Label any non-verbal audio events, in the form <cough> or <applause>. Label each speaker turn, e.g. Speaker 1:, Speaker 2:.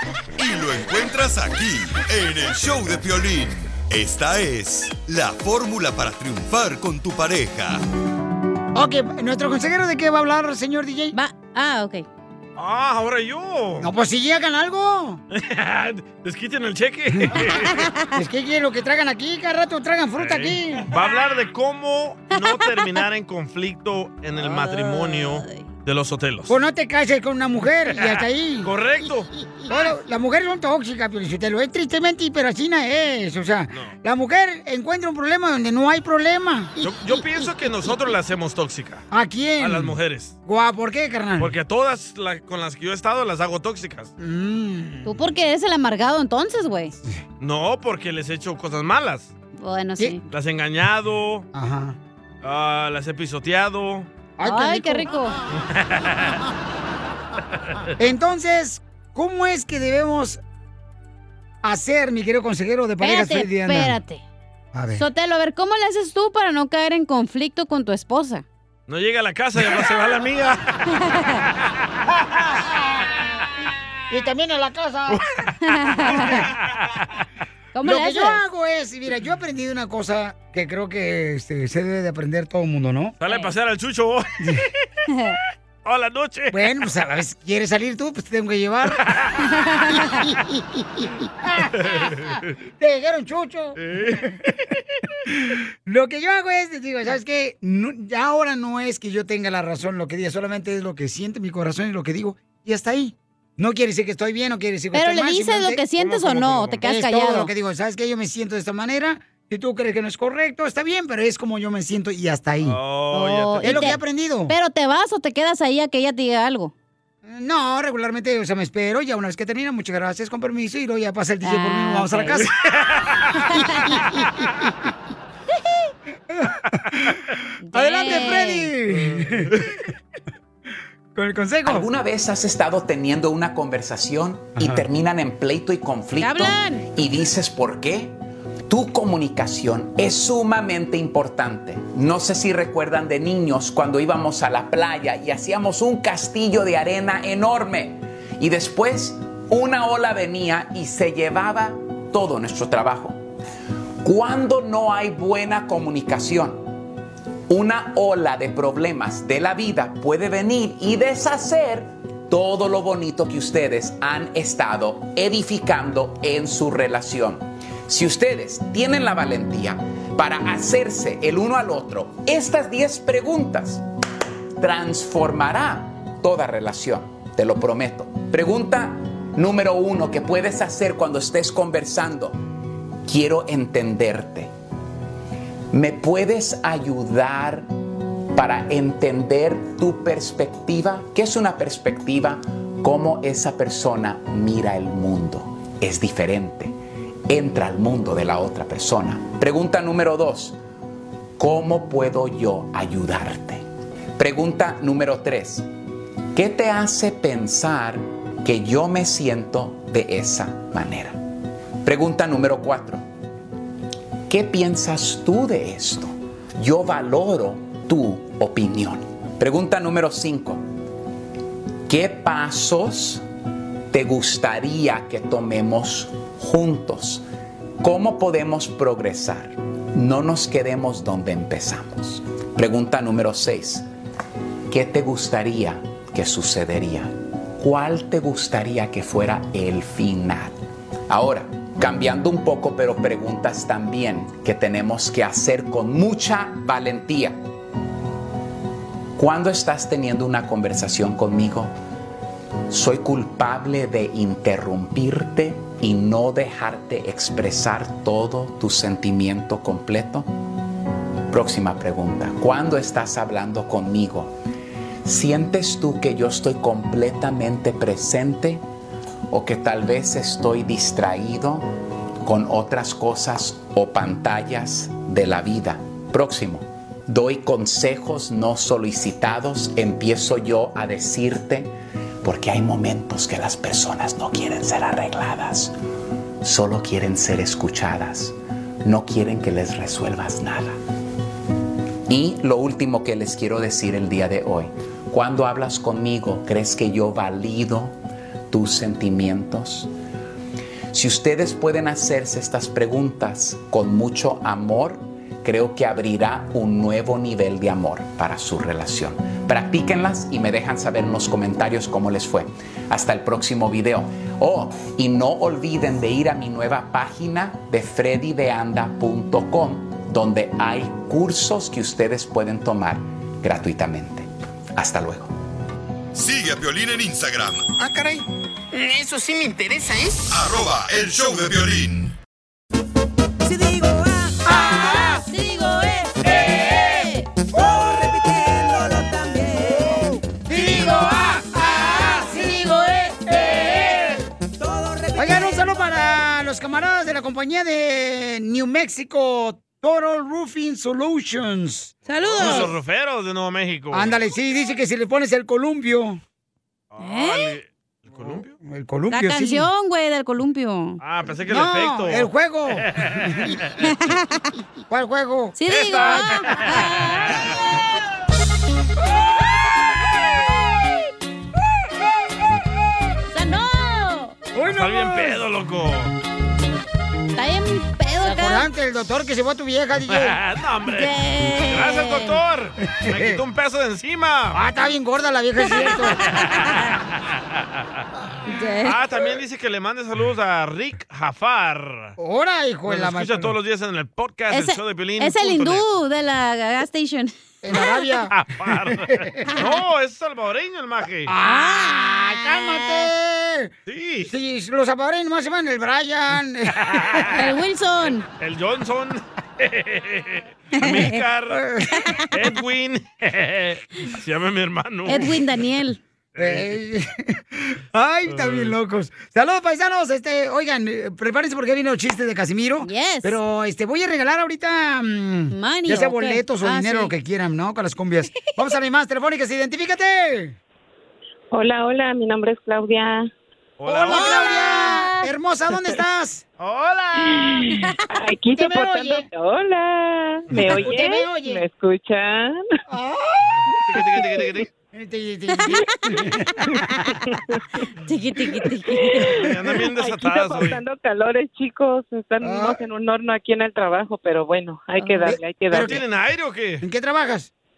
Speaker 1: Y lo encuentras aquí, en el show de Piolín. Esta es la fórmula para triunfar con tu pareja.
Speaker 2: Ok, ¿nuestro consejero de qué va a hablar, señor DJ?
Speaker 3: ah, ok.
Speaker 4: Ah, ahora yo.
Speaker 2: No, pues si llegan algo.
Speaker 4: <laughs> Les quiten el cheque. <laughs>
Speaker 2: Es que ¿qué es lo que tragan aquí, cada rato tragan fruta aquí.
Speaker 4: Va a hablar de cómo no terminar en conflicto en el matrimonio de los hotelos.
Speaker 2: Pues no te cases con una mujer y hasta ahí.
Speaker 4: Correcto.
Speaker 2: Bueno, las mujeres son tóxicas, Piolichotelo. Es tristemente, pero así no es. O sea, la mujer encuentra un problema donde no hay problema.
Speaker 4: Yo, yo pienso que nosotros la hacemos tóxica.
Speaker 2: ¿A quién?
Speaker 4: A las mujeres.
Speaker 2: Guau, ¿por qué, carnal?
Speaker 4: Porque a todas la- con las que yo he estado las hago tóxicas.
Speaker 3: Tú porque eres el amargado entonces, güey.
Speaker 4: No, porque les he hecho cosas malas.
Speaker 3: Bueno, sí.
Speaker 4: Las he engañado. ah, las he pisoteado. <laughs>
Speaker 3: Ay, qué rico.
Speaker 2: Entonces, ¿cómo es que debemos hacer, mi querido consejero de parejas
Speaker 3: Espérate,
Speaker 2: feliz, Diana?
Speaker 3: espérate.
Speaker 2: A ver.
Speaker 3: Sotelo, a ver, ¿cómo le haces tú para no caer en conflicto con tu esposa?
Speaker 4: No llega a la casa, ya se va la amiga. <laughs>
Speaker 2: Y también en la casa.
Speaker 3: <laughs> ¿Cómo
Speaker 2: Lo
Speaker 3: le
Speaker 2: que yo
Speaker 3: haces?
Speaker 2: hago es, mira, yo he aprendido una cosa que creo que este, se debe de aprender todo el mundo, ¿no?
Speaker 4: Sale a pasear al
Speaker 2: <laughs>
Speaker 4: chucho. hoy. Hola, noche.
Speaker 2: Bueno, pues a la vez, ¿quieres salir tú? Pues te tengo que llevar.
Speaker 4: <laughs>
Speaker 2: te dijeron chucho. lo que yo hago es, te digo, ¿sabes qué? No- ya ahora no es que yo tenga la razón lo que diga, solamente es lo que siente mi corazón y lo que digo. Y hasta ahí. No quiere decir que estoy bien, no quiere decir que
Speaker 3: Pero
Speaker 2: estoy
Speaker 3: le
Speaker 2: mal,
Speaker 3: dices lo
Speaker 2: simplemente-
Speaker 3: que sientes o no, te quedas
Speaker 2: Es
Speaker 3: callado.
Speaker 2: Todo lo que digo, ¿sabes qué? Yo me siento de esta manera. Si tú crees que no es correcto, está bien, pero es como yo me siento y hasta ahí.
Speaker 3: Oh,
Speaker 2: es
Speaker 3: y
Speaker 2: lo que
Speaker 3: te-
Speaker 2: he aprendido.
Speaker 3: Pero te vas o te quedas ahí a que ella te diga algo.
Speaker 2: No, regularmente, o sea, me espero, ya una vez que termina, muchas gracias, con permiso, y luego ya pasa el DJ por mí,
Speaker 3: Ah,
Speaker 2: vamos a
Speaker 3: ok.
Speaker 2: la casa. ¡Adelante, Freddy! <laughs> Con el consejo.
Speaker 5: ¿Alguna vez has estado teniendo una conversación y terminan en pleito y conflicto? Y dices por qué. Tu comunicación es sumamente importante. No sé si recuerdan de niños cuando íbamos a la playa y hacíamos un castillo de arena enorme y después una ola venía y se llevaba todo nuestro trabajo. Cuando no hay buena comunicación, una ola de problemas de la vida puede venir y deshacer todo lo bonito que ustedes han estado edificando en su relación. Si ustedes tienen la valentía para hacerse el uno al otro, estas 10 preguntas transformará toda relación, te lo prometo. Pregunta número uno que puedes hacer cuando estés conversando. Quiero entenderte. ¿Me puedes ayudar para entender tu perspectiva? ¿Qué es una perspectiva? Cómo esa persona mira el mundo. Es diferente. Entra al mundo de la otra persona. Pregunta número dos. ¿Cómo puedo yo ayudarte? Pregunta número tres. ¿Qué te hace pensar que yo me siento de esa manera? Pregunta número cuatro. ¿Qué piensas tú de esto? Yo valoro tu opinión. Pregunta número 5. ¿Qué pasos te gustaría que tomemos juntos? ¿Cómo podemos progresar? No nos quedemos donde empezamos. Pregunta número 6. ¿Qué te gustaría que sucedería? ¿Cuál te gustaría que fuera el final? Ahora, cambiando un poco, pero preguntas también que tenemos que hacer con mucha valentía. ¿Cuándo estás teniendo una conversación conmigo? Soy culpable de interrumpirte y no dejarte expresar todo tu sentimiento completo. Próxima pregunta. ¿Cuándo estás hablando conmigo? ¿Sientes tú que yo estoy completamente presente o que tal vez estoy distraído con otras cosas o pantallas de la vida. Próximo. Doy consejos no solicitados, empiezo yo a decirte, porque hay momentos que las personas no quieren ser arregladas, solo quieren ser escuchadas, no quieren que les resuelvas nada. Y lo último que les quiero decir el día de hoy, cuando hablas conmigo, ¿crees que yo valido tus sentimientos? Si ustedes pueden hacerse estas preguntas con mucho amor, creo que abrirá un nuevo nivel de amor para su relación. Practíquenlas y me dejan saber en los comentarios cómo les fue. Hasta el próximo video. Oh, y no olviden de ir a mi nueva página de freddydeanda.com donde hay cursos que ustedes pueden tomar gratuitamente. Hasta luego.
Speaker 1: Sigue a Piolín en Instagram,
Speaker 6: Ah, caray. Eso sí me interesa, ¿eh?
Speaker 1: arroba el show de violín.
Speaker 6: Si digo ah, ah, si digo eh, eh, eh, oh, repitiéndolo también. Si
Speaker 3: <laughs>
Speaker 6: digo ah, ah, si digo eh, eh, eh.
Speaker 2: Oigan, un saludo para los camaradas de la compañía de New Mexico, Total Roofing Solutions.
Speaker 4: Uy, Los roferos de Nuevo México.
Speaker 2: Ándale, sí, dice que si le pones el columpio.
Speaker 4: ¿Eh? ¿El columpio?
Speaker 2: El columpio,
Speaker 3: La
Speaker 2: sí.
Speaker 3: canción, güey, del columpio.
Speaker 4: Ah, pensé que
Speaker 2: No,
Speaker 4: el efecto.
Speaker 2: el <laughs>
Speaker 6: <laughs>
Speaker 2: juego. <laughs> ¿Cuál juego?
Speaker 3: Sí, digo.
Speaker 6: ah. <laughs>
Speaker 3: ¡Sanó!
Speaker 4: Está bien pedo, loco.
Speaker 3: Está bien pedo, acá.
Speaker 2: Acordante, el doctor que se fue a tu vieja, DJ.
Speaker 4: <laughs> no, hombre. Gracias, doctor.
Speaker 2: <laughs>
Speaker 4: Me quitó un peso de encima.
Speaker 2: Ah, está bien gorda la vieja, es
Speaker 4: <laughs>
Speaker 2: cierto.
Speaker 4: ah, también dice que le mande saludos a Rick Jafar.
Speaker 2: Ahora, hijo de
Speaker 4: Nos
Speaker 2: la
Speaker 4: escucha
Speaker 2: madre.
Speaker 4: todos los días en el podcast del
Speaker 3: Ese-
Speaker 4: show de Piolín.
Speaker 3: Es el
Speaker 4: punto net.
Speaker 3: hindú de la gas station.
Speaker 2: En
Speaker 3: <laughs>
Speaker 4: <laughs>
Speaker 2: Arabia. <laughs>
Speaker 4: No, Oh, es salvadoreño el maje.
Speaker 2: ¡Ah! ¡Cálmate! Sí. los salvadoreños más se van el
Speaker 4: <laughs>
Speaker 2: Brian. el
Speaker 3: Wilson.
Speaker 4: El Johnson. <laughs> Amícar.
Speaker 2: <laughs>
Speaker 4: Edwin. <laughs> Se llama mi hermano.
Speaker 3: Edwin Daniel.
Speaker 2: Ey. <laughs> Ay, están bien locos. Saludos, paisanos. Este, oigan, eh, prepárense porque vino el chiste de Casimiro.
Speaker 3: Yes.
Speaker 2: Pero este, voy a regalar ahorita mm,
Speaker 3: Money,
Speaker 2: ya sea
Speaker 3: ok.
Speaker 2: boletos o
Speaker 3: Ah,
Speaker 2: dinero,
Speaker 3: sí.
Speaker 2: lo que quieran, ¿no? Con las cumbias. Vamos a las más telefónicas, identifícate.
Speaker 7: <laughs> Hola, hola, mi nombre es Claudia.
Speaker 2: Hola, Claudia. Hermosa, ¿dónde estás?
Speaker 4: Hola.
Speaker 7: Aquí
Speaker 2: ¿Usted me
Speaker 7: soportando-
Speaker 2: oye?
Speaker 7: Hola, ¿me
Speaker 2: ¿Usted
Speaker 7: oye?
Speaker 2: me oye?
Speaker 7: escuchan?
Speaker 3: Tiqui, tiqui, tiqui.
Speaker 4: Andan bien
Speaker 7: Aquí
Speaker 4: desatadas Ah. hoy.
Speaker 7: soportando calores, chicos. Estamos en un horno aquí en el trabajo, pero bueno, hay que darle, hay que
Speaker 4: Ah. ¿Pero
Speaker 7: darle.
Speaker 4: tienen aire o qué?
Speaker 2: ¿En qué trabajas?